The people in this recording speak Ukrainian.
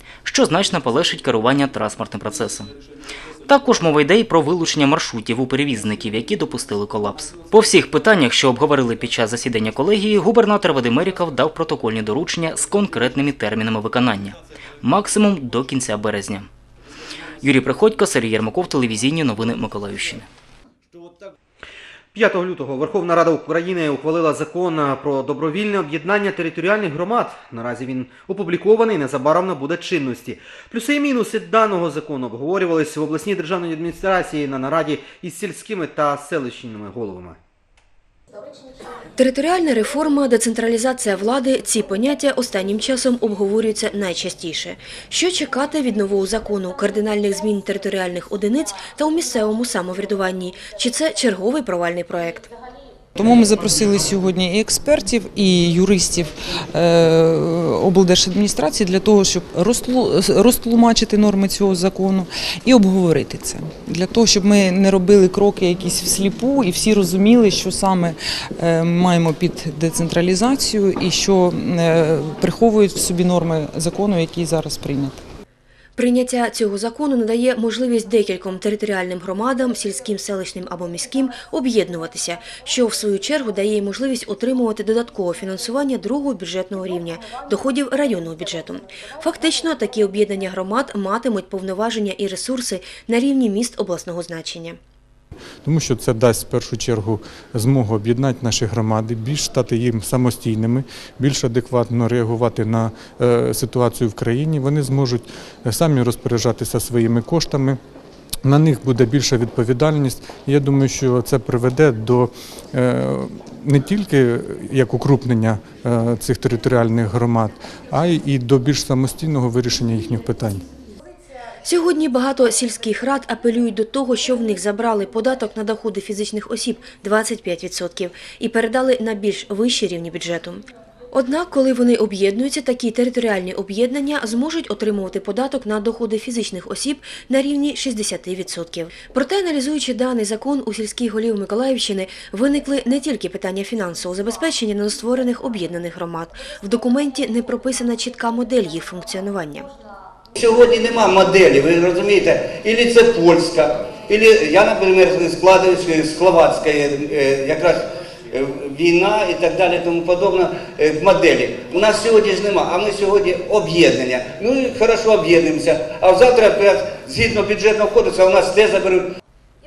що значно полегшить керування транспортним процесом. Також мова йде й про вилучення маршрутів у перевізників, які допустили колапс. По всіх питаннях, що обговорили під час засідання колегії, губернатор Вадим Меріков дав протокольні доручення з конкретними термінами виконання, максимум до кінця березня. Юрій Приходько, Сергій Єрмаков, телевізійні новини Миколаївщини. 5 лютого Верховна Рада України ухвалила закон про добровільне об'єднання територіальних громад. Наразі він опублікований, незабаром набуде чинності. Плюси і мінуси даного закону обговорювалися в обласній державній адміністрації на нараді із сільськими та селищними головами. Територіальна реформа, децентралізація влади – ці поняття останнім часом обговорюються найчастіше. Що чекати від нового закону, кардинальних змін територіальних одиниць та у місцевому самоврядуванні? Чи це черговий провальний проект? Тому ми запросили сьогодні і експертів, і юристів е, облдержадміністрації для того, щоб розтлу- розтлумачити норми цього закону і обговорити це. Для того, щоб ми не робили кроки якісь всліпу і всі розуміли, що саме е, маємо під децентралізацію і що е, приховують в собі норми закону, який зараз прийнятий. Прийняття цього закону надає можливість декільком територіальним громадам, сільським, селищним або міським об'єднуватися, що в свою чергу дає їм можливість отримувати додаткове фінансування другого бюджетного рівня доходів районного бюджету. Фактично, такі об'єднання громад матимуть повноваження і ресурси на рівні міст обласного значення. Тому що це дасть в першу чергу змогу об'єднати наші громади, більш стати їм самостійними, більш адекватно реагувати на е, ситуацію в країні. Вони зможуть е, самі розпоряджатися своїми коштами. На них буде більша відповідальність. Я думаю, що це приведе до е, не тільки як укрупнення цих територіальних громад, а й до більш самостійного вирішення їхніх питань. Сьогодні багато сільських рад апелюють до того, що в них забрали податок на доходи фізичних осіб 25% і передали на більш вищі рівні бюджету. Однак, коли вони об'єднуються, такі територіальні об'єднання зможуть отримувати податок на доходи фізичних осіб на рівні 60%. Проте, аналізуючи даний закон, у сільських голів Миколаївщини виникли не тільки питання фінансового забезпечення новостворених об'єднаних громад. В документі не прописана чітка модель їх функціонування. Сьогодні нема моделі, ви розумієте, ілі це польська, ілі я, наприклад, складаю з словацької, е, якраз е, війна і так далі, тому подобне е, моделі. У нас сьогодні ж нема, а ми сьогодні об'єднання. Ну і хорошо об'єднуємося. А завтра, згідно бюджетного кодексу, у нас те заберуть.